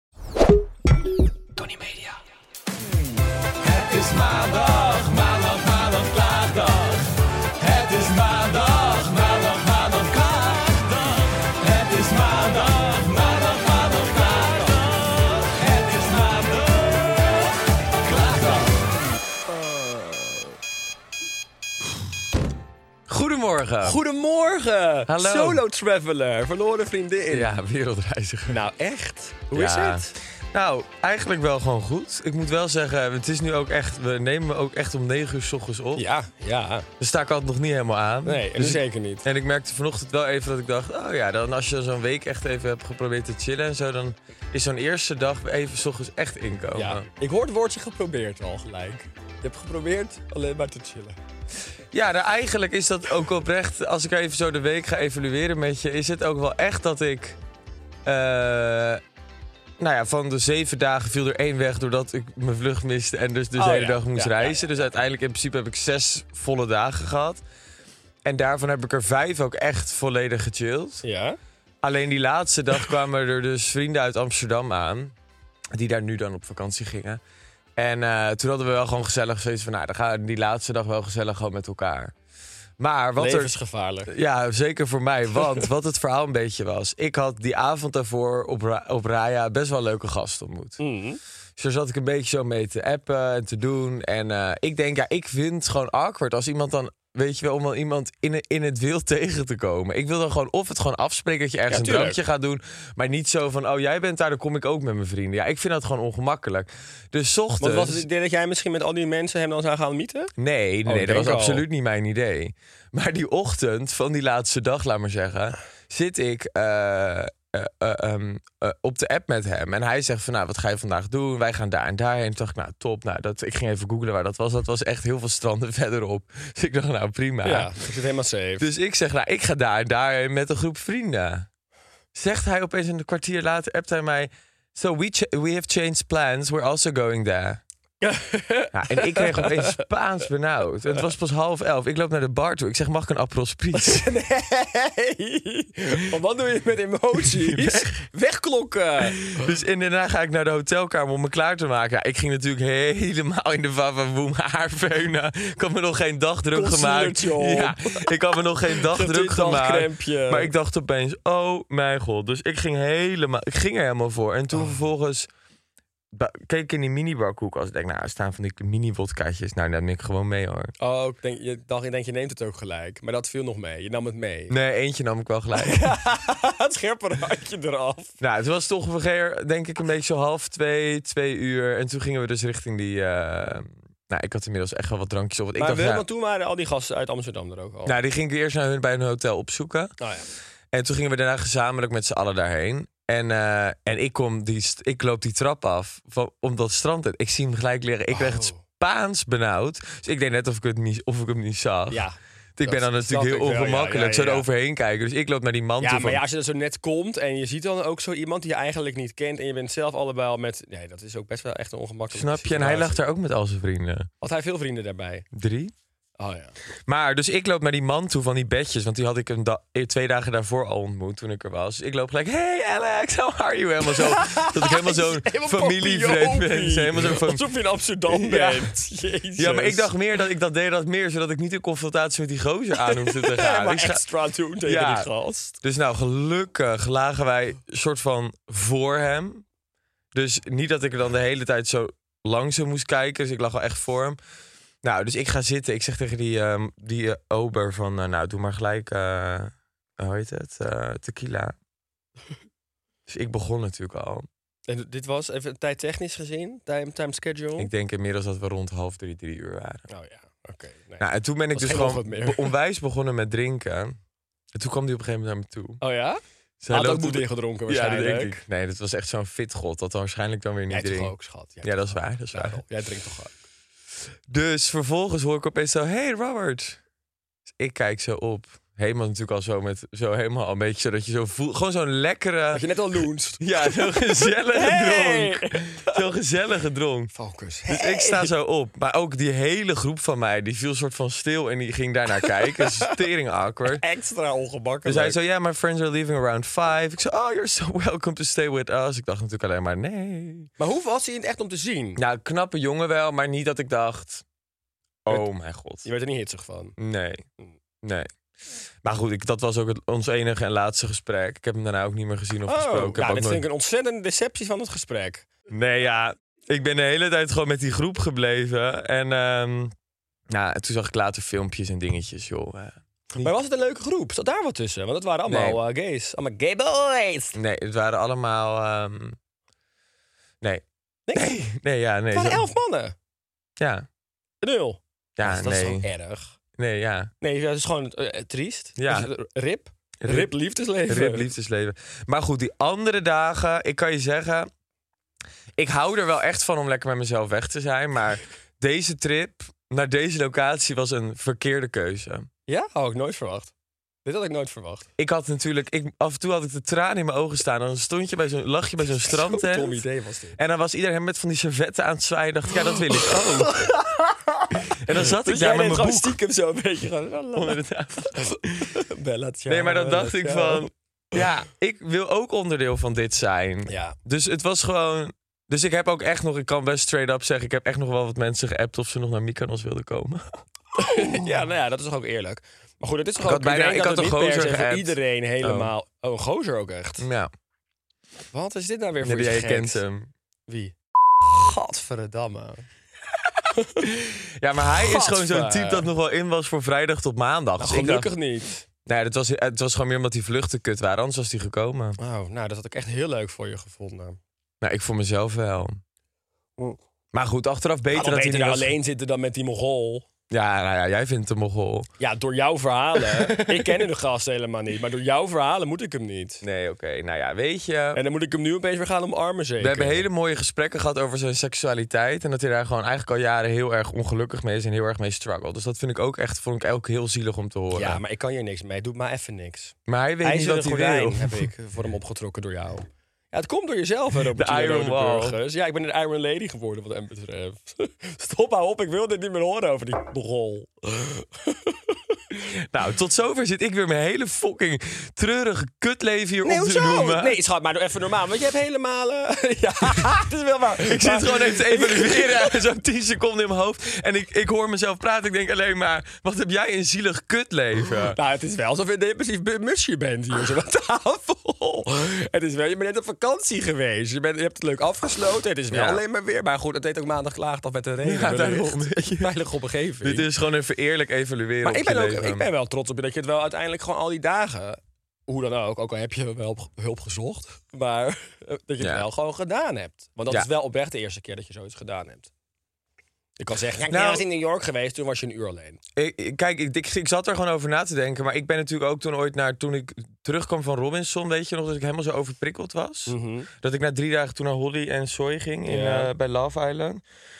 Tony Media. Het is maandag, maandag, maandag, klaagdag. Het is maandag, maandag, maandag, klaagdag. Het is maandag, maandag, maandag, klaagdag. Het is maandag, klaagdag. Goedemorgen. Goedemorgen, Hallo. solo traveler, verloren vriendin. Ja, wereldreiziger. Nou echt, hoe Ja. is het? Nou, eigenlijk wel gewoon goed. Ik moet wel zeggen, het is nu ook echt... We nemen ook echt om 9 uur s ochtends op. Ja, ja, Dus sta ik altijd nog niet helemaal aan. nee, dus ik, zeker niet. En ik merkte vanochtend wel even dat ik dacht... Oh ja, dan als je dan zo'n week echt even hebt geprobeerd te chillen en zo... Dan is zo'n eerste dag even s ochtends echt inkomen. Ja. Ik hoor het woordje geprobeerd al gelijk. Je hebt geprobeerd alleen maar te chillen. Ja, nou, eigenlijk is dat ook oprecht. Als ik even zo de week ga evalueren met je, is het ook wel echt dat ik. eh, nou ja, van de zeven dagen viel er één weg doordat ik mijn vlucht miste en dus de Oh, hele ja. dag moest Ja, ja, reizen. Dus uiteindelijk in principe heb ik zes volle dagen gehad. En daarvan heb ik er vijf ook echt volledig gechilled. Ja? Alleen die laatste dag kwamen er dus vrienden uit Amsterdam aan. Die daar nu dan op vakantie gingen. En eh, toen hadden we wel gewoon gezellig zoiets van... Nou, dan gaan we die laatste dag wel gezellig gewoon met elkaar. Maar wat er... Levensgevaarlijk. Ja, zeker voor mij. Want wat het verhaal een beetje was... Ik had die avond daarvoor op, Ra- op Raya best wel een leuke gast ontmoet. Mhm. Dus daar zat ik een beetje zo mee te appen en te doen. En eh, ik denk, ja, ik vind het gewoon awkward als iemand dan... Weet je wel, om wel iemand in, het- in het wild tegen te komen. Ik wil dan gewoon of het gewoon afspreken dat je ergens Ja, een tuurlijk. drankje gaat doen. Maar niet zo van, oh jij bent daar, dan kom ik ook met mijn vrienden. Ja, ik vind dat gewoon ongemakkelijk. Dus 's Want ochtends... was het het idee dat jij misschien met al die mensen hem dan zou gaan mieten? Nee, nee, Oh, nee, ik dat was denk al. absoluut niet mijn idee. Maar die ochtend van die laatste dag, laat maar zeggen, zit ik eh, eh, eh, ehm, eh, op de app met hem. En hij zegt van, nou, wat ga je vandaag doen? Wij gaan daar en daar. En toen dacht ik, nou, top. Nou, dat, ik ging even googlen waar dat was. Dat was echt heel veel stranden verderop. Dus ik dacht, nou, prima. ik zit helemaal safe. Dus ik zeg, nou, ik ga daar en daarheen met een groep vrienden. Zegt hij opeens een kwartier later, appt hij mij... So we, ch- we have changed plans, we're also going there. ja, en ik kreeg opeens Spaans benauwd. En het was pas half elf. Ik loop naar de bar toe. Ik zeg, mag ik een Aperol Spritz? Nee! Want wat doe je met emoties? Wegklokken! dus en daarna ga ik naar de hotelkamer om me klaar te maken. Ja, ik ging natuurlijk helemaal in de vavawoem haar veunen. Ik had me nog geen dag druk gemaakt. Concealertje op. Ja, ik had me nog geen dag druk gemaakt. Crempje. Maar ik dacht opeens, oh mijn god. Dus ik ging, helemaal, ik ging er helemaal voor. En toen Oh. vervolgens ba- keek ik in die minibarkoelkast. Ik denk, nou, er staan van die mini-wodkaatjes. Nou, daar neem ik gewoon mee hoor. Oh, ik denk, je, dacht, ik denk, je neemt het ook gelijk. Maar dat viel nog mee. Je nam het mee. Nee, eentje nam ik wel gelijk. het scherpe randje eraf. nou, het was toch ongeveer, denk ik, een beetje zo half twee, twee uur. En toen gingen we dus richting die... eh, Nou, ik had inmiddels echt wel wat drankjes op. Want ik maar dacht, wel, nou, want toen waren al die gasten uit Amsterdam er ook al. nou, die ging ik eerst naar hun bij een hotel opzoeken. Nou ja. En toen gingen we daarna gezamenlijk met z'n allen daarheen. En, eh, en ik, kom die, st- ik loop die trap af van, om dat strand. uit. Ik zie hem gelijk liggen. Ik kreeg het Oh. Spaans benauwd. Dus ik deed net of ik, het niet, of ik hem niet zag. Ja, ik ben dan dat snap natuurlijk heel ik wel, ja, ongemakkelijk ja, ja, zo ja. overheen kijken. Dus ik loop naar die man ja toe. maar van, ja, als je er zo net komt en je ziet dan ook zo iemand die je eigenlijk niet kent... en je bent zelf allebei al met... Nee, dat is ook best wel echt een ongemakkelijke snap je? En hij lag situatie. daar ook met al zijn vrienden. Had hij veel vrienden daarbij? Drie? Oh ja. Maar dus ik loop naar die man toe van die bedjes. Want die had ik een da- eh, twee dagen daarvoor al ontmoet toen ik er was. Dus ik loop gelijk, hey Alex, how are you? Helemaal zo, dat ik helemaal zo'n Helemaal familievreed ben. papioopie. Helemaal zo van, Alsof je in Amsterdam Ja. bent. Jezus. ja, maar ik dacht meer dat ik dat deed dat meer, zodat ik niet in confrontatie met die gozer aan hoefde te gaan. maar Ik sta- extra doen tegen Ja. die gast. Dus nou, gelukkig lagen wij soort van voor hem. Dus niet dat ik er dan de hele tijd zo langs hem moest kijken. Dus ik lag wel echt voor hem. Nou, dus ik ga zitten. Ik zeg tegen die, ehm, die eh, ober van, eh, nou, doe maar gelijk, eh hoe heet het, Eh, tequila. Dus ik begon natuurlijk al. En dit was even tijdtechnisch gezien, time, time schedule. Ik denk inmiddels dat we rond half drie, drie uur waren. Nou ja, oké. nee. Nou, en toen ben ik Was dus geen gewoon ochtend meer. be- onwijs begonnen met drinken. En toen kwam die op een gegeven moment naar me toe. Oh ja? Zij Had ook loopt op moed de- ingedronken Ja, waarschijnlijk. dat denk ik. Nee, dat was echt zo'n fitgod. Dat dan waarschijnlijk dan weer niet Jij drinkt. toch ook, schat? Jij Ja, dat is toch waar, ook? dat is Daarom. waar. Jij drinkt toch ook? Dus vervolgens hoor ik opeens zo... Hey Robert! Dus ik kijk zo op. Helemaal natuurlijk al zo met... Zo helemaal al een beetje zodat je zo voelt... Gewoon zo'n lekkere... Had je net al loenst? Ja, zo'n gezellige Hey! dronk. Zo'n gezellige dronk. Focus. Dus ik sta zo op. Maar ook die hele groep van mij, die viel soort van stil en die ging daarnaar kijken. Dus tering awkward. Extra ongemakkelijk. Dus hij zo, ja, my friends are leaving around five. Ik zei, oh, you're so welcome to stay with us. Ik dacht natuurlijk alleen maar, nee. Maar hoe was hij in het echt om te zien? Nou, knappe jongen wel, maar niet dat ik dacht... Oh mijn god. Je werd er niet hitsig van. Nee. Nee. Maar goed, ik, dat was ook het, ons enige en laatste gesprek. Ik heb hem daarna ook niet meer gezien of gesproken. Ik heb nou, ook dit nooit- vind ik een ontzettende deceptie van het gesprek. Nee, ja. Ik ben de hele tijd gewoon met die groep gebleven. En ehm, nou, toen zag ik later filmpjes en dingetjes, joh. eh. Maar was het een leuke groep? Zat daar wat tussen? Want het waren allemaal eh, gays. Allemaal gay boys. Nee, het waren allemaal... ehm, Nee. Niks? Nee, nee, ja, nee. Het waren zo- elf mannen. Ja, Nul. ja, dat is nee. gewoon erg. Nee, ja. Nee, dat is gewoon eh, triest. Ja. Dus, eh, rip. Rip. Rip liefdesleven. Rip liefdesleven. Maar goed, die andere dagen, ik kan je zeggen, ik hou er wel echt van om lekker met mezelf weg te zijn. Maar deze trip naar deze locatie was een verkeerde keuze. Ja, had ik nooit verwacht. Dit had ik nooit verwacht. Ik had natuurlijk, ik, af en toe had ik de tranen in mijn ogen staan. Dan stond je bij zo'n, lag je bij zo'n Zo'n dom strandtent. idee was dit. En dan was iedereen met van die servetten aan het zwaaien. Dacht ik, ja, dat wil ik ook. en dan zat ik Dus daar jij bent met mijn gewoon boek stiekem zo een beetje gaan... onder de tafel. Bella, ciao, Nee, maar dan bella, dacht ik ciao. van, ja, ik wil ook onderdeel van dit zijn. Ja, Dus het was gewoon. Dus ik heb ook echt nog, ik kan best straight up zeggen, ik heb echt nog wel wat mensen geappt of ze nog naar Mykonos wilden komen. ja, nou ja, dat is toch ook eerlijk. Maar goed, het is toch had ook... bijna- iedereen ik kan had het een niet per gozer se voor geappt. Iedereen helemaal... Oh. een gozer ook echt. Ja, Wat is dit nou weer voor nee, iets jij geks? kent hem. Wie? Nou, Gadverdamme. Ja, maar hij is gewoon zo'n Gadver. type dat nog wel in was voor vrijdag tot maandag. Dus ik dacht, Nou, Gelukkig niet. nee, dat was, het was gewoon meer omdat die vluchten kut waren, anders was hij gekomen. Oh, nou, dat had ik echt heel leuk voor je gevonden. Nou, ik voor mezelf wel. Hm. Mm. Maar goed, achteraf Ik beter had dat hij beter niet daar was- alleen zitten dan met die Mogol. Ja, nou ja, jij vindt hem mogol. Ja, door jouw verhalen. ik ken de gast helemaal niet, maar door jouw verhalen moet ik hem niet. Nee, oké. Nou ja, weet je. En dan moet ik hem nu opeens weer gaan omarmen zeker. We hebben hele mooie gesprekken gehad over zijn seksualiteit. En dat hij daar gewoon eigenlijk al jaren heel erg ongelukkig mee is en heel erg mee struggelt. Dus dat vind ik ook echt, vond ik ook heel zielig om te horen. Ja, maar ik kan hier niks mee. Doe maar even niks. Maar hij weet niet IJzeren wat hij wil. gordijn heb ik eh, voor hem opgetrokken door jou. Ja, het komt door jezelf, hè, Robert. De J. Iron Wall. Rodenburgers. Ja, ik ben een Iron Lady geworden wat hem betreft. Stop, hou op. Ik wil dit niet meer horen over die Mogol. Nou, tot zover zit ik weer mijn hele fucking treurige kutleven hier Nee, op te hoezo? noemen. Nee, schat, maar doe even normaal. Want je hebt helemaal... eh, ja, het is wel waar. Ik zit gewoon even te evalueren, en zo'n 10 seconden in mijn hoofd. En ik, ik hoor mezelf praten. Ik denk alleen maar, wat heb jij een zielig kutleven? Nou, het is wel alsof je een depressief bu- musje bent hier zo aan tafel. Het is wel, je bent net op vakantie geweest. Je, bent, je hebt het leuk afgesloten. Het is wel Ja. alleen maar weer. Maar goed, het deed ook maandag klaagd af met de regen. Ja, wellicht. daarom. Veilige omgeving. Dit is gewoon even eerlijk evalueren maar op ik ben, je ook, leven. ik ben wel trots op je dat je het wel uiteindelijk gewoon al die dagen... Hoe dan ook, ook al heb je wel op- hulp gezocht. Maar dat je het Ja. wel gewoon gedaan hebt. Want dat Ja. is wel oprecht de eerste keer dat je zoiets gedaan hebt. Ik kan zeggen, ja, ik Nou- was in New York geweest. Toen was je een uur alleen. Ik- ik- Eh, kijk, ik, ik, ik zat er gewoon over na te denken. Maar ik ben natuurlijk ook toen ooit naar... Toen ik terugkwam van Robinson, weet je nog... Dat ik helemaal zo overprikkeld was. Dat ik na drie dagen toen naar Holly en Soy ging in, Mhm. Ja. eh, bij Love Island.